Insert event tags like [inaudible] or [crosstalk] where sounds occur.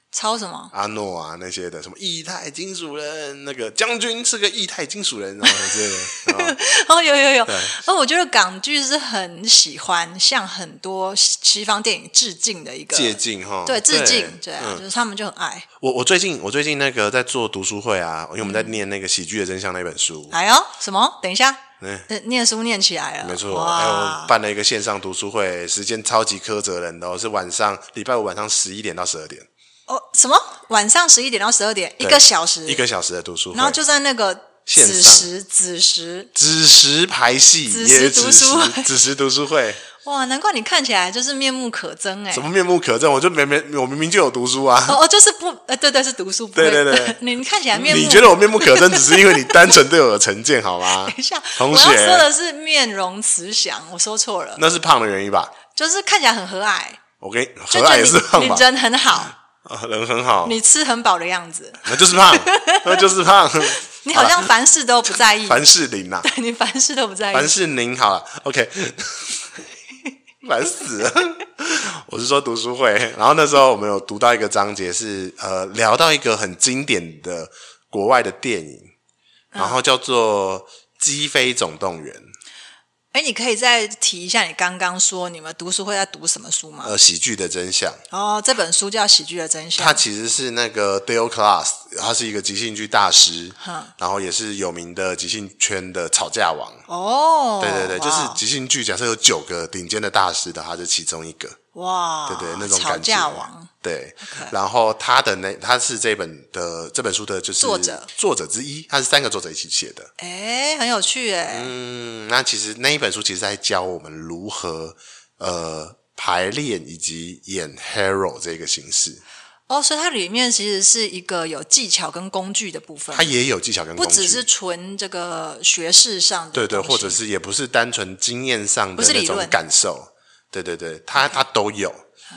超什么？ [laughs] 阿诺啊那些的，什么液态金属人，那个将军是个液态金属人，然后之类的然后。哦，有有有对，哦，我觉得港剧是很喜欢向很多西西方电影致敬的一个借镜哈，对，致敬，对啊，嗯，就是他们就很爱。我我最近我最近那个在做读书会啊，因为我们在念那个《喜剧的真相》那本书，哎呦，什么？等一下，嗯呃念书念起来了，哦没错，哎还有哇，办了一个线上读书会，时间超级苛责人的哦，是晚上礼拜五晚上十一点到十二点，哦，什么？晚上十一点到十二点，一对个小时，一个小时的读书会，然后就在那个线上子时子时，子时排戏，子时也读子书时会子时读书 [laughs] 会，哇，难怪你看起来就是面目可憎哎什。么面目可憎？我就明明我明明就有读书啊，哦哦，就是不，呃，对对，是读书不对会，对对 [laughs] 你看起来面目。你觉得我面目可憎，只是因为你单纯对我有成见，好吗？ [laughs] 等一下，同我要说学，的是面容慈祥，我说错了，那是胖的原因吧？就是看起来很和�蔼，我跟你和就觉蔼得也你是胖吧你？人很好，啊人很好，你吃很饱的样子，那就是 [laughs] 胖，那就是胖。你好像凡事都不在意，凡士林呐、 [laughs] 你凡事都不在意，凡士林好了，OK，烦死了。我是说读书会，然后那时候我们有读到一个章节是呃聊到一个很经典的国外的电影，然后叫做《鸡飞总动员》，哎，你可以再提一下你刚刚说你们读书会在读什么书吗？呃，喜剧的真相。哦，这本书叫《喜剧的真相呃他》。其实是那个 Dale Class，他是一个即兴剧大师嗯，然后也是有名的即兴圈的吵架王。哦，对对对，哇就是即兴剧，假设有九个顶尖的大师的，他是其中一个。哇，对对，那种啊吵感觉。架王。对然后他的那他是这本的这本书的就是作者作者之一，他是三个作者一起写的。哎，很有趣哎，嗯，那其实那一本书其实在教我们如何呃排练以及演 hero 这个形式，哦，所以它里面其实是一个有技巧跟工具的部分它，也有技巧跟工不具，只是纯这个学识上的对对，东西或者是也不是单纯经验上不的是那理种论感受，对对对，他他都有。